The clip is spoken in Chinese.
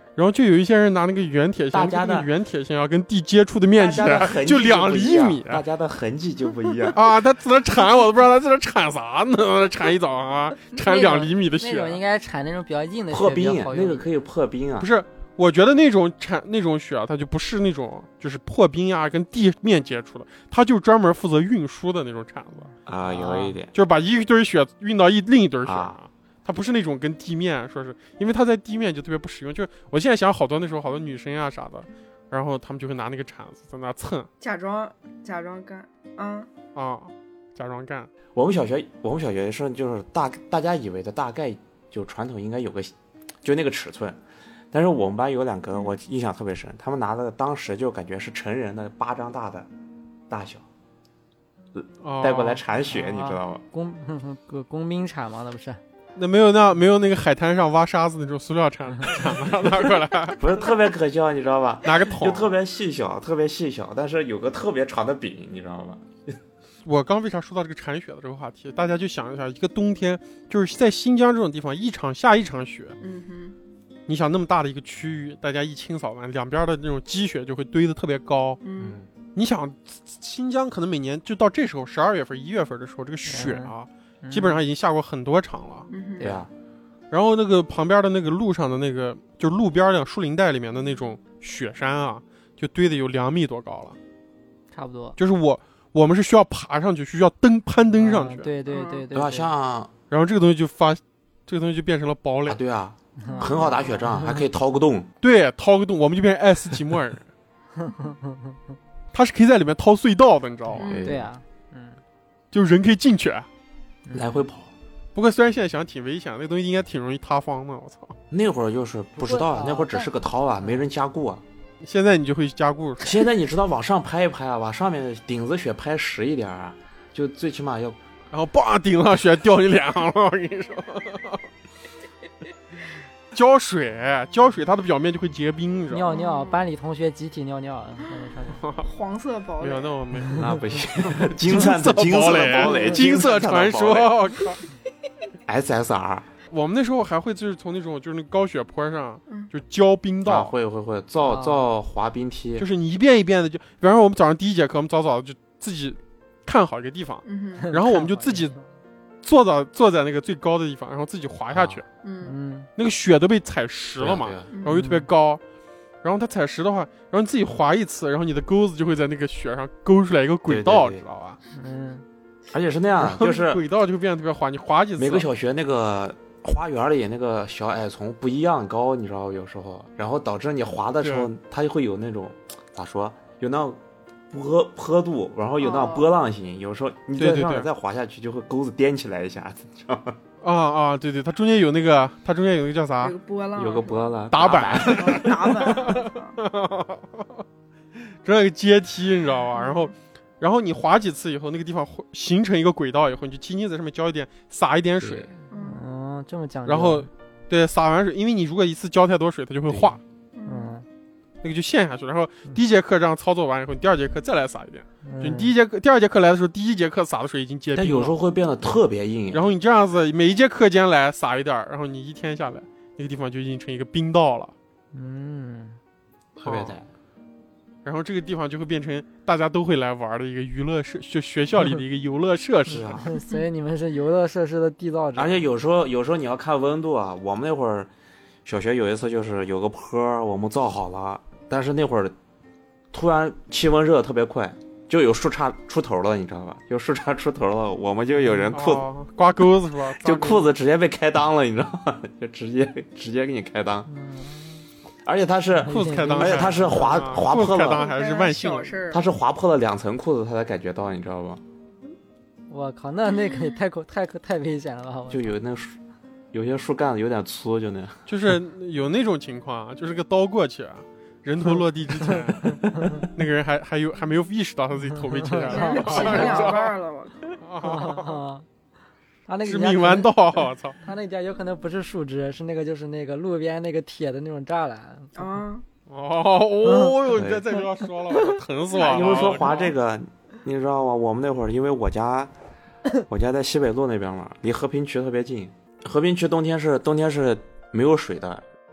然后就有一些人拿那个圆铁大锨，家那的个圆铁锨要跟地接触的面积大家啊的痕迹就不两一厘样米大家的痕迹就不一样。 啊！他在那铲，我都不知道他在那铲啥呢， 在那铲一早上啊，铲那种两厘米的那种应雪，该铲 那种比较硬的破雪比冰啊较好那用。个可以破冰啊不，是。我觉得那种铲那种雪啊，它就不是那种就是破冰呀、跟地面接触的，它就专门负责运输的那种铲子。啊，有一点就是把一堆雪运到一另一堆雪啊。它不是那种跟地面说是，因为它在地面就特别不实用。就是我现在想，好多那时候好多女生啊啥的，然后她们就会拿那个铲子在那蹭假装假装干啊，啊，假装干。我们小学，我们小学生就是大大家以为的大概就传统应该有个就那个尺寸，但是我们班有两个我印象特别深，他们拿的当时就感觉是成人的巴掌大的大小啊、哦带过来铲雪，啊你知道吗？ 工工工兵铲嘛，那不是？那没有那没有那个海滩上挖沙子那种塑料铲子，铲子拿过来，不是特别可笑，你知道 吧？拿个就桶。特别细小，特别细小，但是有个特别长的柄，你知道吗？我刚为啥说到这个铲雪的这个话题？大家就想一下，一个冬天就是在新疆这种地方，一场下一场雪，嗯哼，你想那么大的一个区域，大家一清扫完，两边的那种积雪就会堆得特别高。嗯，你想，新疆可能每年就到这时候，十二月份、一月份的时候，这个雪嗯啊，基本上已经下过很多场了。嗯对啊哼，呀、然后那个旁边的那个路上的那个，就是路边的树林带里面的那种雪山啊，就堆得有两米多高了。差不多就是我我们是需要爬上去，需要登攀登上去嗯。对对嗯对对吧？像啊，然后这个东西就发，这个东西就变成了堡 垒，对啊，嗯很好打雪仗，还可以掏个洞。对，掏个洞，我们就变成爱斯提 莫人。他是可以在里面掏隧道的，你知道吗？ 对啊，嗯，就是人可以进去。嗯来回跑。不过虽然现在想挺危险，那个东西应该挺容易塌方的。我操！那会儿就是不知道啊不，会啊那会儿只是个掏啊，没人加固啊。现在你就会加固，现在你知道往上拍一拍啊，往上面的顶子雪拍实一点啊，就最起码要 然后叭顶上雪掉你脸上了，我跟你 说。浇水，浇水它的表面就会结冰，你知道尿吗？尿，班里同学集体尿尿，嗯那个啥黄色堡没有，垒那，我没有。那不行， 金灿的金金色色的堡垒，金色传说。我靠！ SSR 我们那时候还会就是从那种就是那个高雪坡上嗯，就浇冰啊，道，会会会造啊造滑冰梯就，是你一遍一遍的就，比方说我们早上第一节课，我们早早的就自己看好一个地方，嗯 哼，然后我们就自己，坐到坐在那个最高的地方，然后自己滑下去，啊嗯 嗯，那个雪都被踩实对啊了嘛，对啊然后又特别高，然后它踩实的话，然后你自己滑一次，然后你的钩子就会在那个雪上勾出来一个轨道，对对对知道吧？嗯，而且是那样，就然后是 轨道就会变得特别滑，你滑几次， 每个小学那个花园里那个小矮丛不一样高，你知道有时候，然后导致你滑的时候，它就会有那种咋说，有那种坡坡度，然后有那种哦波浪形，有时候你啊对在对上面对再滑下去，就会钩子颠起来一下，子，你知道吗？啊啊，对对，它中间有那个，它中间有那个叫啥有个波浪，有个波浪打板，是吧打嗯板， 中间有个阶梯，你知道吧？然后。然后你滑几次以后，那个地方会形成一个轨道以后，你就轻轻在上面浇一点，洒一点水对，嗯嗯，这么讲究，然后对，洒完水，因为你如果一次浇太多水，它就会对嗯化，嗯嗯，那个就陷下去。然后第一节课这样操作完以后，你第二节课再来洒一点，嗯，就你第一节课、第二节课来的时候，第一节课洒的水已经结冰但了。有时候会变得特别硬，然后你这样子，每一节课间来撒一点儿，然后你一天下来，那个地方就已经成一个冰道了。啊嗯，特哦别窄。然后这个地方就会变成大家都会来玩的一个娱乐设，就学校里的一个游乐设施是啊， 所以你们是游乐设施的缔造者，而且有时候有时候你要看温度啊，我们那会儿小学有一次就是有个坡儿，我们造好了，但是那会儿突然气温热得特别快，就有树杈出头了，你知道吧？有树杈出头了，我们就有人裤子、哦刮钩子是吧？就扎裤钩子直接被开裆了，你知道吗？就直接直接给你开裆，嗯，而且它是裤子开裆还，而且它是嗯滑啊滑裤子破开了裆还是万幸小事儿，它是划破了两层裤子，他才感觉到，你知道吗？我靠，那那个也太恐太太危险了吧？我就有那树，有些树干子有点粗，就那样。就是有那种情况啊，就是个刀过去啊，人头落地之前，那个人还还有还没有意识到他自己头被切下现来在劈成两半嗯儿了，我 靠， 啊他 那个致家可命弯能道，我操！他那家有可能不是树枝，是那个就是那个路边那个铁的那种栅栏。 啊，哦哦嗯哟，你再再这样说了，我疼死我了！ 你们说我划靠这个，你知道吗？我们那会儿因为 我家，我家在西北路那边嘛，离和平区特别近。和平区冬天是冬天是没有水的，